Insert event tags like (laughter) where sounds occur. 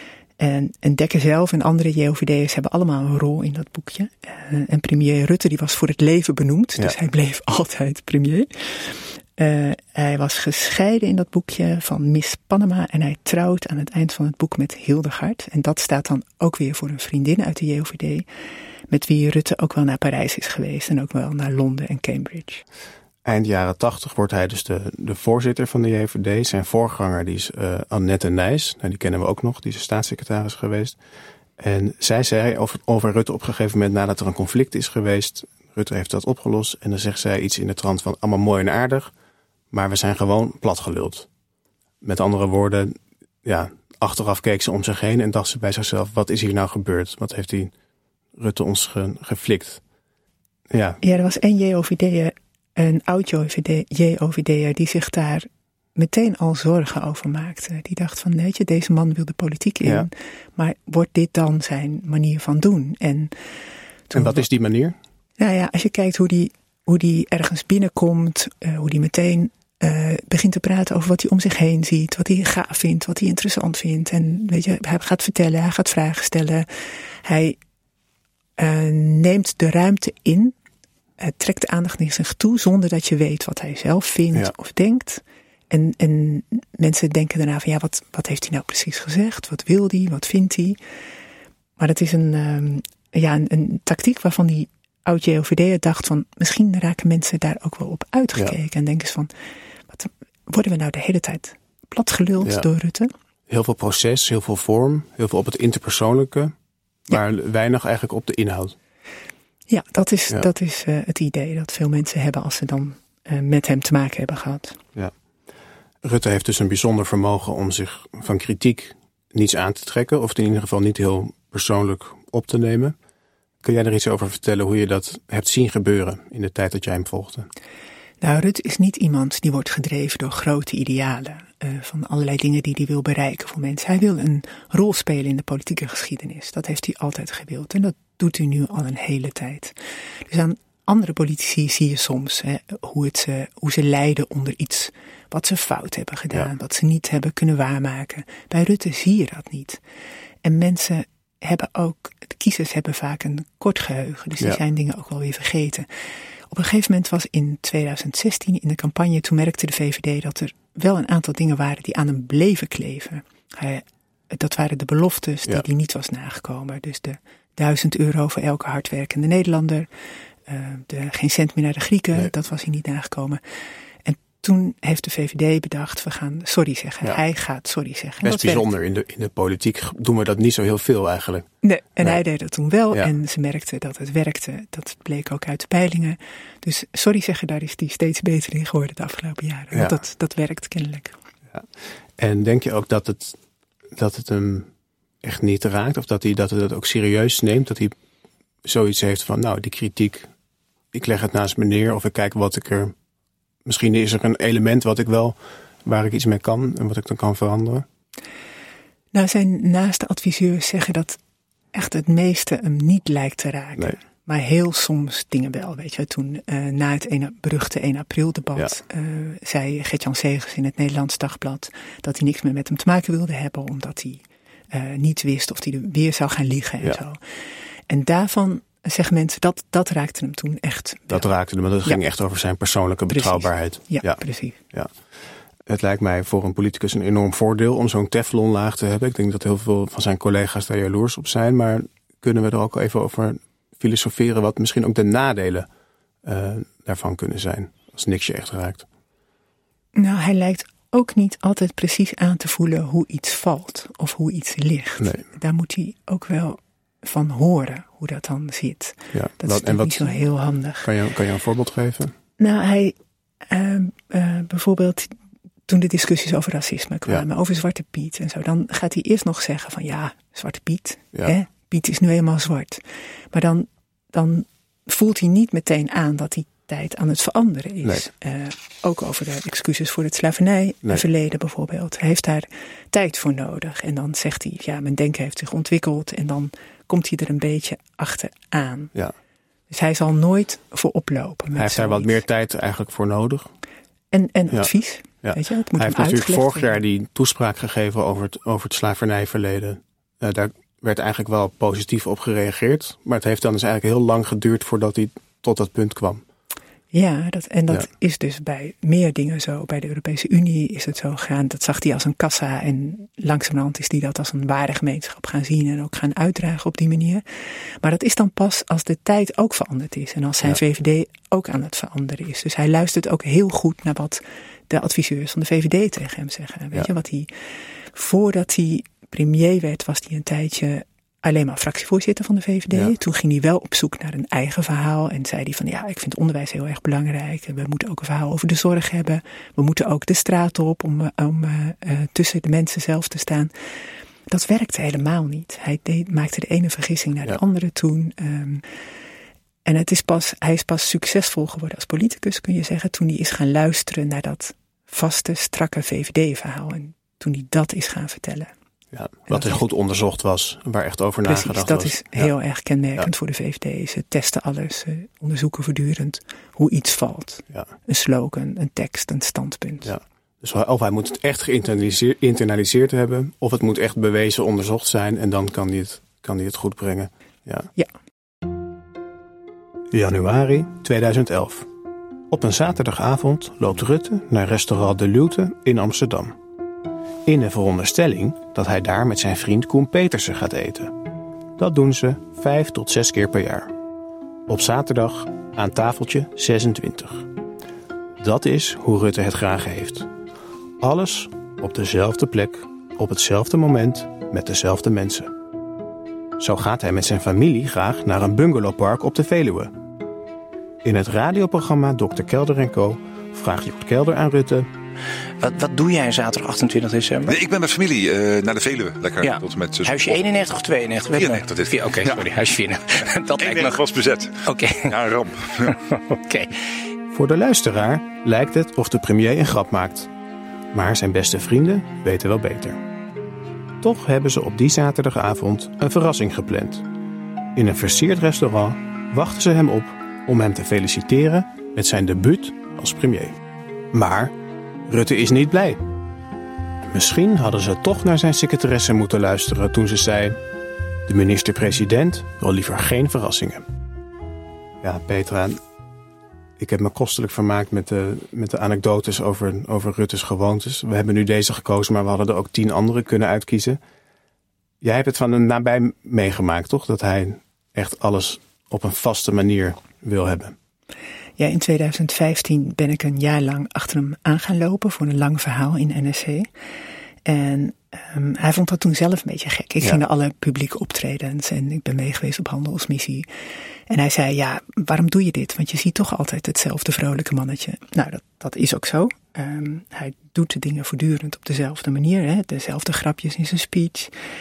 En, en Dekker zelf en andere JOVD'ers hebben allemaal een rol in dat boekje. Uh, en premier Rutte die was voor het leven benoemd, dus hij bleef (laughs) altijd premier. Uh, hij was gescheiden in dat boekje van Miss Panama en hij trouwt aan het eind van het boek met Hildegard. En dat staat dan ook weer voor een vriendin uit de JOVD, met wie Rutte ook wel naar Parijs is geweest en ook wel naar Londen en Cambridge. Eind jaren tachtig wordt hij dus de, de voorzitter van de JVD. Zijn voorganger die is uh, Annette Nijs. Nou, die kennen we ook nog. Die is staatssecretaris geweest. En zij zei over, over Rutte op een gegeven moment nadat er een conflict is geweest. Rutte heeft dat opgelost. En dan zegt zij iets in de trant van allemaal mooi en aardig. Maar we zijn gewoon platgeluld. Met andere woorden, ja, achteraf keek ze om zich heen en dacht ze bij zichzelf: wat is hier nou gebeurd? Wat heeft die Rutte ons ge, geflikt? Ja. ja, er was één JOVD een oud JOVD'er die zich daar meteen al zorgen over maakte. Die dacht van, weet je, deze man wil de politiek in, maar wordt dit dan zijn manier van doen? En, en wat is die manier? Nou ja, als je kijkt hoe die, hoe die ergens binnenkomt, uh, hoe die meteen uh, begint te praten over wat hij om zich heen ziet, wat hij gaaf vindt, wat hij interessant vindt. En weet je, hij gaat vertellen, hij gaat vragen stellen. Hij uh, neemt de ruimte in het trekt de aandacht naar zich toe zonder dat je weet wat hij zelf vindt of denkt. En, en mensen denken daarna van ja, wat, wat heeft hij nou precies gezegd? Wat wil hij? Wat vindt hij? Maar het is een, um, ja, een, een, tactiek waarvan die oud JOVD dacht van misschien raken mensen daar ook wel op uitgekeken. En denken ze van, wat, worden we nou de hele tijd platgeluld ja. door Rutte? Heel veel proces, heel veel vorm, heel veel op het interpersoonlijke, maar weinig eigenlijk op de inhoud. Ja, dat is, dat is uh, het idee dat veel mensen hebben als ze dan uh, met hem te maken hebben gehad. Ja. Rutte heeft dus een bijzonder vermogen om zich van kritiek niets aan te trekken, of in ieder geval niet heel persoonlijk op te nemen. Kun jij er iets over vertellen hoe je dat hebt zien gebeuren in de tijd dat jij hem volgde? Nou, Rutte is niet iemand die wordt gedreven door grote idealen. Uh, van allerlei dingen die hij wil bereiken voor mensen. Hij wil een rol spelen in de politieke geschiedenis. Dat heeft hij altijd gewild. En dat doet hij nu al een hele tijd. Dus aan andere politici zie je soms hè, hoe, het, uh, hoe ze lijden onder iets wat ze fout hebben gedaan, ja. wat ze niet hebben kunnen waarmaken. Bij Rutte zie je dat niet. En mensen hebben ook, de kiezers hebben vaak een kort geheugen, dus die ja. zijn dingen ook wel weer vergeten. Op een gegeven moment was in 2016 in de campagne, toen merkte de VVD dat er wel een aantal dingen waren die aan hem bleven kleven. Hij, dat waren de beloftes die ja. niet was nagekomen. Dus de 1000 euro voor elke hardwerkende Nederlander. Uh, de, geen cent meer naar de Grieken, nee. dat was hij niet nagekomen. En toen heeft de VVD bedacht, we gaan sorry zeggen. Ja. Hij gaat sorry zeggen. Best bijzonder, in de, in de politiek doen we dat niet zo heel veel eigenlijk. Nee, en nee. hij deed dat toen wel ja. en ze merkten dat het werkte. Dat bleek ook uit de peilingen. Dus sorry zeggen, daar is hij steeds beter in geworden de afgelopen jaren. Want dat, dat werkt kennelijk. En denk je ook dat het, dat het hem echt niet raakt? Of dat hij dat, het ook serieus neemt? Dat hij zoiets heeft van, nou, die kritiek, ik leg het naast me neer of ik kijk wat ik er. Misschien is er een element wat ik wel, waar ik iets mee kan en wat ik dan kan veranderen. Nou, zijn naaste adviseurs zeggen dat echt het meeste hem niet lijkt te raken. Nee. Maar heel soms dingen wel, weet je. Toen uh, na het ene, beruchte 1 april debat ja. uh, zei Gertjan Segers in het Nederlands Dagblad dat hij niks meer met hem te maken wilde hebben, omdat hij uh, niet wist of hij er weer zou gaan liggen en ja. zo. En daarvan zeggen mensen, dat, dat raakte hem toen echt. Dat wel. raakte hem, maar dat ging echt over zijn persoonlijke precies. betrouwbaarheid. Ja, ja, precies. Ja. Het lijkt mij voor een politicus een enorm voordeel om zo'n teflonlaag te hebben. Ik denk dat heel veel van zijn collega's daar jaloers op zijn. Maar kunnen we er ook even over filosoferen wat misschien ook de nadelen uh, daarvan kunnen zijn? Als niks je echt raakt. Nou, hij lijkt ook niet altijd precies aan te voelen hoe iets valt of hoe iets ligt. Nee. Daar moet hij ook wel van horen hoe dat dan zit. Ja, dat wat, is en wat, niet zo heel handig. Kan je, kan je een voorbeeld geven? Nou, hij uh, uh, bijvoorbeeld toen de discussies over racisme kwamen, ja. over Zwarte Piet en zo, dan gaat hij eerst nog zeggen van ja, Zwarte Piet, ja. hè, Piet is nu eenmaal zwart. Maar dan, dan voelt hij niet meteen aan dat hij tijd aan het veranderen is. Nee. Uh, ook over de excuses voor het slavernijverleden nee. bijvoorbeeld. Hij heeft daar tijd voor nodig. En dan zegt hij, ja, mijn denken heeft zich ontwikkeld. En dan komt hij er een beetje achteraan. Ja. Dus hij zal nooit voor oplopen. Hij heeft daar wat meer tijd eigenlijk voor nodig. En, en Ja. advies. Ja. Weet je, het moet Hij heeft natuurlijk vorig jaar die toespraak gegeven over het, over het slavernijverleden. Eh, daar werd eigenlijk wel positief op gereageerd. Maar het heeft dan dus eigenlijk heel lang geduurd voordat hij tot dat punt kwam. Ja, dat, en dat Ja. is dus bij meer dingen zo. Bij de Europese Unie is het zo gegaan. Dat zag hij als een kassa. En langzamerhand is hij dat als een ware gemeenschap gaan zien. En ook gaan uitdragen op die manier. Maar dat is dan pas als de tijd ook veranderd is. En als zijn Ja. VVD ook aan het veranderen is. Dus hij luistert ook heel goed naar wat de adviseurs van de VVD tegen hem zeggen. Weet Ja. je, wat hij, voordat hij premier werd, was hij een tijdje alleen maar fractievoorzitter van de VVD. Ja. Toen ging hij wel op zoek naar een eigen verhaal. En zei hij van ja, ik vind onderwijs heel erg belangrijk. En we moeten ook een verhaal over de zorg hebben. We moeten ook de straat op om, eh, om eh, eh, tussen de mensen zelf te staan. Dat werkte helemaal niet. Hij deed, maakte de ene vergissing naar Ja. de andere toen. Ehm, en het is pas, hij is pas succesvol geworden als politicus, kun je zeggen, toen hij is gaan luisteren naar dat vaste, strakke VVD-verhaal. En toen hij dat is gaan vertellen. Ja, wat dus goed onderzocht was, waar echt over Precies, nagedacht dat was. is Ja. heel erg kenmerkend Ja. voor de VVD. Ze testen alles, ze onderzoeken voortdurend hoe iets valt. Ja. Een slogan, een tekst, een standpunt. Ja. Dus of hij moet het echt geïnternaliseerd hebben, of het moet echt bewezen onderzocht zijn en dan kan hij het, kan hij het goed brengen. Ja. Ja. Januari 2011. Op een zaterdagavond loopt Rutte naar restaurant De Lute in Amsterdam. In de veronderstelling dat hij daar met zijn vriend Koen Petersen gaat eten. Dat doen ze vijf tot zes keer per jaar. Op zaterdag aan tafeltje 26. Dat is hoe Rutte het graag heeft. Alles op dezelfde plek, op hetzelfde moment, met dezelfde mensen. Zo gaat hij met zijn familie graag naar een bungalowpark op de Veluwe. In het radioprogramma Dr. Kelder en Co. vraagt Jort Kelder aan Rutte... Wat, wat doe jij zaterdag 28 december? Nee, ik ben met familie eh, naar de Veluwe. Lekker Ja. tot met... Huisje 91 of 92? Weet ik 94 dit. Oké, sorry, huisje 94. (laughs) (laughs) Dat lijkt me 91 nog... was bezet. Oké, (laughs) Ja, een ramp. Oké. Voor de luisteraar lijkt het of de premier een grap maakt. Maar zijn beste vrienden weten wel beter. Toch hebben ze op die zaterdagavond een verrassing gepland. In een versierd restaurant wachten ze hem op om hem te feliciteren met zijn debuut als premier. Maar Rutte is niet blij. Misschien hadden ze toch naar zijn secretaresse moeten luisteren toen ze zei: De minister-president wil liever geen verrassingen. Ja, Petra, ik heb me kostelijk vermaakt met de, met de anekdotes over, over Rutte's gewoontes. We hebben nu deze gekozen, maar we hadden er ook tien andere kunnen uitkiezen. Jij hebt het van een nabij meegemaakt, toch? Dat hij echt alles op een vaste manier wil hebben. Ja, in 2015 ben ik een jaar lang achter hem aan gaan lopen voor een lang verhaal in NSC. En ehm, hij vond dat toen zelf een beetje gek. Ik Ja. ging naar alle publieke optredens en ik ben meegeweest op handelsmissie. En hij zei, ja, waarom doe je dit? Want je ziet toch altijd hetzelfde vrolijke mannetje. Nou, dat, dat is ook zo. Ehm, hij doet de dingen voortdurend op dezelfde manier. Hè? Dezelfde grapjes in zijn speech.